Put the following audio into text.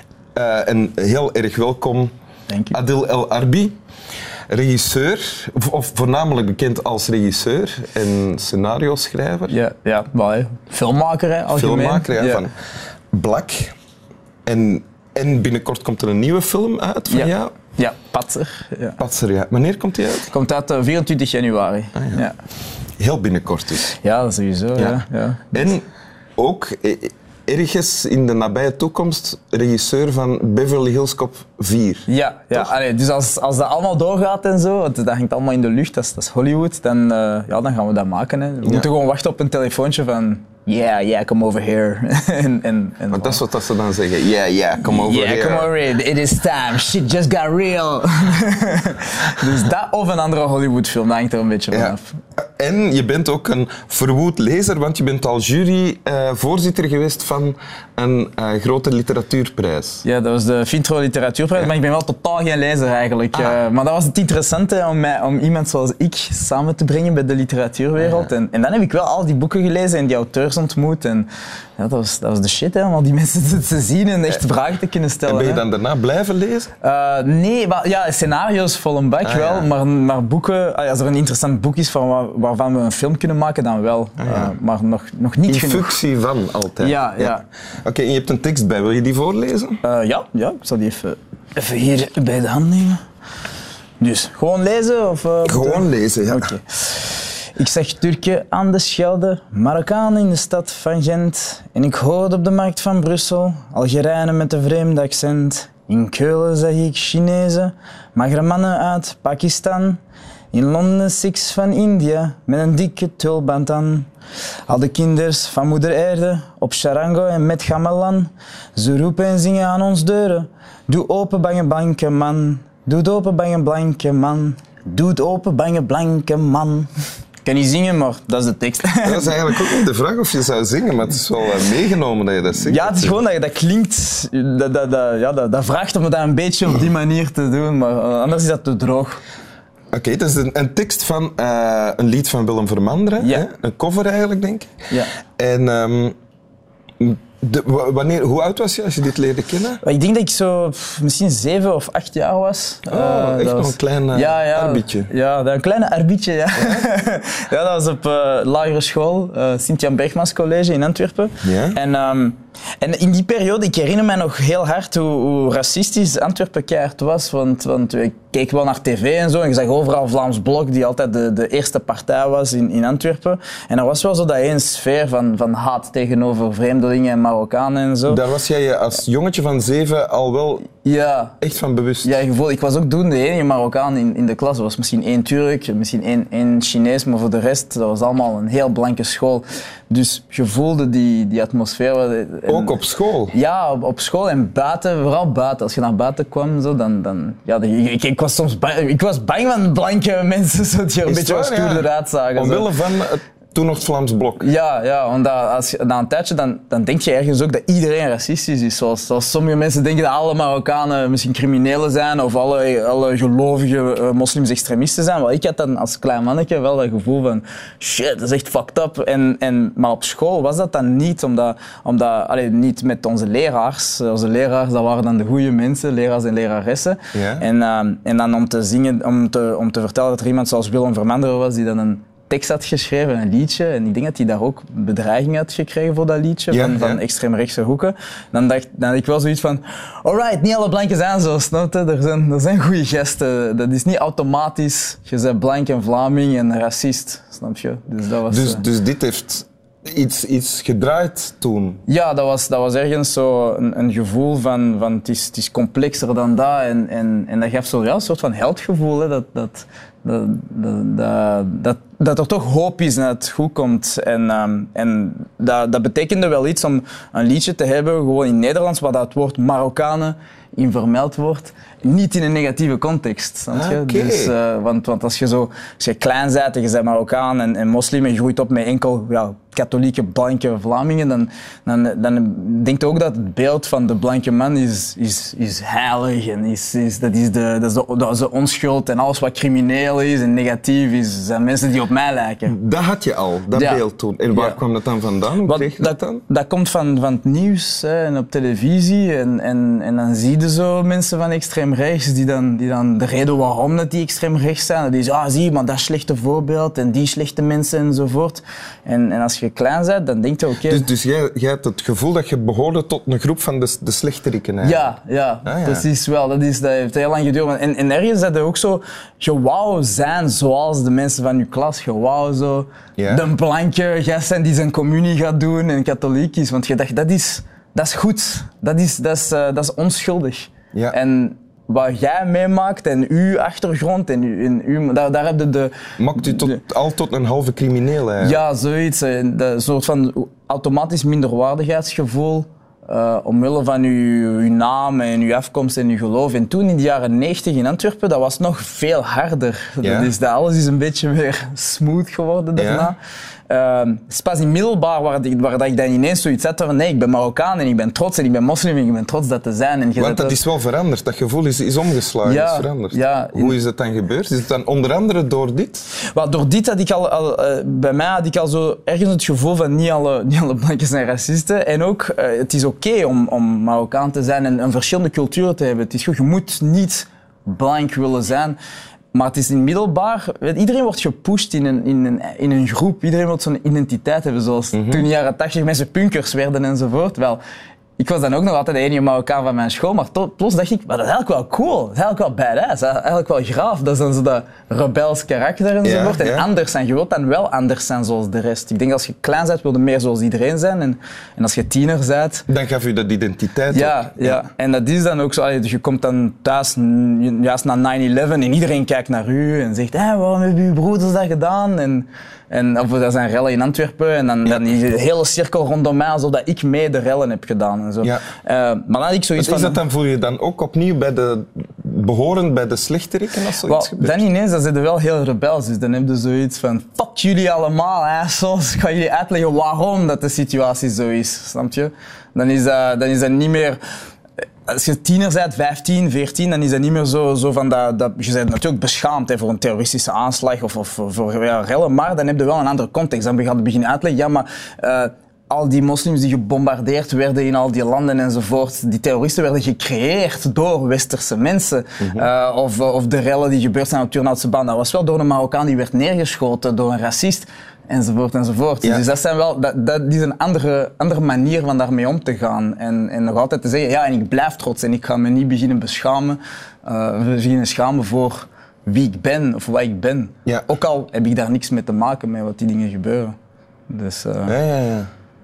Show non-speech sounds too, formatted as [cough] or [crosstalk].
Eh, en heel erg welkom Dank u. Adil El Arbi, regisseur, of, of voornamelijk bekend als regisseur en scenario-schrijver. Ja, ja maar, filmmaker, hè, algemeen. filmmaker ja, van Blak. En, en binnenkort komt er een nieuwe film uit van Ja. jou. Ja, Patser. Ja. Patser, ja. Wanneer komt die uit? Komt uit eh, 24 januari. Ah, ja. Heel binnenkort dus. Ja, dat sowieso. Ja. Ja. Ja, En ook eh, ergens in de nabije toekomst regisseur van Beverly Hills Cop 4. Ja, ja. Allee, dus als, als dat allemaal doorgaat en zo, want dat hangt allemaal in de lucht, dat is, dat is Hollywood, dan, eh, ja, dan gaan we dat maken. Hè. We moeten gewoon wachten op een telefoontje van, yeah, yeah, come over here. [laughs] en, en, en Want dat is wat dat ze dan zeggen. Ja, ja, kom over Yeah, here. come over here. It is time. Shit just got real. [laughs] dus dat of een andere Hollywoodfilm, dat hangt er een beetje Ja. En je bent ook een verwoed lezer, want je bent al juryvoorzitter geweest van een eh, grote literatuurprijs. Ja, dat was de Vintro Literatuurprijs, maar ik ben wel totaal geen lezer eigenlijk. Ah. Eh, maar dat was het interessante om, mij, om iemand zoals ik samen te brengen bij de literatuurwereld. En, en dan heb ik wel al die boeken gelezen en die auteurs ontmoet. En ja, dat, was, dat was de shit, hè, om al die [laughs] mensen te, te zien en echt vragen te kunnen stellen. En ben je hè. dan daarna blijven lezen? Eh, nee, maar, ja, scenario's vol een bak Ah, wel, maar, maar boeken, ah, als er een interessant boek is van waar- waarvan we een film kunnen maken, dan wel. Ah, ja. Eh, maar nog, nog niet In genoeg. functie van altijd. Ja, ja. Oké, en je hebt een tekst bij. Wil je die voorlezen? Eh, ja, ja, ik zal die even, even hier bij de hand nemen. Dus, gewoon lezen? Of, eh, Gewoon lezen, ja. Oké. Ik zag Turken aan de Schelde, Marokkanen in de stad van Gent. En ik hoorde op de markt van Brussel Algerijnen met een vreemd accent. In Keulen zag ik Chinezen, magere mannen uit Pakistan. In Londen Sikhs van India met een dikke tulband aan. Al de kinders van moeder aarde op Charango en met gamelan. Ze roepen en zingen aan ons deuren. Doe open, bange blanke man. Doe het open, bange blanke man. Doe het open, bange blanke man. Ik [laughs] kan niet zingen, maar dat is de tekst. Dat is eigenlijk ook niet de vraag of je zou zingen, maar het is wel eh, meegenomen dat je dat zingt. Ja, het is gewoon dat dat klinkt. Dat, dat, dat, ja, dat, dat vraagt om het een beetje op die manier te doen, maar eh, anders is dat te droog. Oké, het is een, een tekst van eh, een lied van Willem Vermanderen. Ja. Hè? Een cover eigenlijk, denk ik. Ja. En ehm, de, wa- wanneer, hoe oud was je als je dit leerde kennen? Ik denk dat ik zo pff, misschien zeven of acht jaar was. Oh, Eh, echt dat nog was- een klein eh, ja, ja, arbietje. Ja, dat- een kleine arbietje, ja. [laughs] ja, dat was op eh, lagere school, Sint-Jan Bergmans College in Antwerpen. Ja. En, ehm, en in die periode, ik herinner me nog heel hard hoe, hoe racistisch Antwerpen keihard was. Want, want ik keek wel naar tv en zo en je zag overal Vlaams Blok, die altijd de, de eerste partij was in, in Antwerpen. En er was wel zo dat één sfeer van, van haat tegenover vreemdelingen en Marokkanen en zo. Daar was jij als jongetje van zeven al wel Ja, echt van bewust. ja, gevoel, ik was ook toen de enige Marokkaan in, in de klas. Er was misschien één Turk, misschien één, één Chinees, maar voor de rest, dat was allemaal een heel blanke school. Dus je voelde die, die atmosfeer. En- Ook op school. Ja, op, op school en buiten, vooral buiten. Als je naar buiten kwam, zo, dan... dan ja, ik, ik was soms bang, ik was bang van blanke mensen [laughs] zo, die er een beetje? Ja. stoerder uitzagen. zo. Omwille van het toen nog het Vlaams Blok. Ja, ja want dat, als je, na een tijdje dan, dan denk je ergens ook dat iedereen racistisch is. Zoals, zoals sommige mensen denken dat alle Marokkanen misschien criminelen zijn of alle, alle gelovige eh, moslims extremisten zijn. Maar ik had dan als klein mannetje wel dat gevoel van shit, dat is echt fucked up. En, en, maar op school was dat dan niet, omdat, omdat allee, niet met onze leraars. Onze leraars, dat waren dan de goede mensen, leraars en leraressen. Ja. En, ehm, en dan om te zingen, om te, om te vertellen dat er iemand zoals Willem Vermanderen was die dan een tekst had geschreven, een liedje. En ik denk dat hij daar ook bedreiging had gekregen voor dat liedje Ja, van, van ja. extreemrechtse hoeken. Dan dacht dan had ik wel zoiets van, alright, niet alle blanken zijn zo, snap je? Er zijn, er zijn goede gesten. Dat is niet automatisch, je bent blank en Vlaming en racist, snap je? Dus dat was... Dus, eh, dus dit heeft iets, iets gedraaid toen. Ja, dat was, dat was ergens zo een, een gevoel van, van het, is, het is complexer dan dat. En, en, en dat gaf zo ja, een soort van heldgevoel. Hè, dat, dat, dat, dat, dat, dat, er toch hoop is en dat het goed komt. En, ehm, en dat, dat betekende wel iets om een liedje te hebben, gewoon in Nederlands, waar dat woord Marokkanen in vermeld wordt, niet in een negatieve context. Ah. Dus, eh, want, want als je zo als je klein bent en je bent Marokkaan en, en moslim en je groeit op met enkel ja, katholieke blanke Vlamingen, dan, dan, dan denkt je ook dat het beeld van de blanke man is, is, is heilig en is, is, dat, is de, dat, is de, dat is de onschuld en alles wat crimineel is en negatief is, zijn mensen die op mij lijken. Dat had je al, dat Ja. beeld toen. En waar Ja. kwam dat dan vandaan? Hoe kreeg dat dan? dat komt van, van het nieuws hè, en op televisie. En, en, en dan zie je zo mensen van extreem rechts die dan, die dan de reden waarom dat die extreem rechts zijn. Die zeggen, ah zie, maar dat slechte voorbeeld en die slechte mensen enzovoort. En, en als je klein bent, dan denk je, oké. Dus, dus jij, jij had het gevoel dat je behoorde tot een groep van de, de slechteriken eigenlijk. Ja, ja, Ah, ja. precies wel. Dat, is, dat heeft heel lang geduurd. En, en ergens dat je ook zo, je wou zijn zoals de mensen van je klas. Je wou zo de blanke gast zijn die zijn communie gaat doen en katholiek is. Want je dacht, dat is, dat is goed. Dat is, dat is, eh, dat is onschuldig. Ja. En wat jij meemaakt en uw achtergrond en, uw, en uw, daar, daar heb je de... Maakt u tot, al tot een halve crimineel eigenlijk. Ja, zoiets. Dat soort van automatisch minderwaardigheidsgevoel. eh omwille van uw, uw naam en uw afkomst en uw geloof. En toen in de jaren 90 in Antwerpen, dat was nog veel harder. Ja. Dat is, dat alles is een beetje meer smooth geworden daarna. Ja. Ehm, het is pas in middelbaar waar, waar dat ik dan ineens zoiets had van nee, ik ben Marokkaan en ik ben trots en ik ben moslim en ik ben trots dat te zijn. En Want dat is wel veranderd. Dat gevoel is, is omgeslagen, Ja, is veranderd. ja. Hoe is het dan gebeurd? Is het dan onder andere door dit? Wel, door dit had ik al, al eh, bij mij had ik al zo ergens het gevoel van niet alle, [laughs] niet alle blanken zijn racisten. En ook, eh, het is oké om, om Marokkaan te zijn en een verschillende culturen te hebben. Het is goed, je moet niet blank willen zijn. Maar het is in middelbaar, weet, iedereen wordt gepusht in een, in een, in een groep. Iedereen wil zo'n identiteit hebben, zoals toen in de jaren 80 mensen punkers werden enzovoort. Wel, ik was dan ook nog altijd de enige Marokkaan van mijn school, maar to- plots dacht ik, maar dat is eigenlijk wel cool. Dat is eigenlijk wel badass. Dat is eigenlijk wel graaf. Dat is dan zo dat rebels karakter enzovoort. Ja, En anders zijn. Je wilt dan wel anders zijn zoals de rest. Ik denk als je klein bent, wil je meer zoals iedereen zijn. En, en als je tiener bent, Dan gaf u dat identiteit ja, op. ja, en dat is dan ook zo. allee, dus je komt dan thuis juist na 9-11 en iedereen kijkt naar u en zegt: hé, waarom hebben uw broeders dat gedaan? En, en of er zijn rellen in Antwerpen en dan, dan de hele cirkel rondom mij alsof dat ik mee de rellen heb gedaan. En zo. Ja. Eh, maar dan ik zoiets Is van. dat dan voor je dan ook opnieuw bij de, behorend bij de slechteriken als zoiets Wel, gebeurt? dan ineens, dan zijn ze wel heel rebels. Dus dan heb je zoiets van, fuck jullie allemaal, assholes. [laughs] Ik ga jullie uitleggen waarom dat de situatie zo is, snap je? Dan is dat, dan is dat niet meer... Als je tiener bent, 15, 14, dan is dat niet meer zo, zo van dat, dat... Je bent natuurlijk beschaamd hè, voor een terroristische aanslag of, of voor ja, rellen, maar dan heb je wel een andere context. Dan gaat het beginnen uitleggen, ja, maar... eh, al die moslims die gebombardeerd werden in al die landen enzovoort, die terroristen werden gecreëerd door westerse mensen. Eh, of, of de rellen die gebeurd zijn op Turnhoutse baan, dat was wel door een Marokkaan die werd neergeschoten door een racist. Enzovoort, enzovoort. Ja. Dus dat, zijn wel, dat, dat is een andere, andere manier van daarmee om te gaan. En, en nog altijd te zeggen, ja, en ik blijf trots en ik ga me niet beginnen beschamen, eh, beginnen schamen voor wie ik ben of wat ik ben. Ja. Ook al heb ik daar niks mee te maken met wat die dingen gebeuren. Dus, eh, Ja, ja, ja.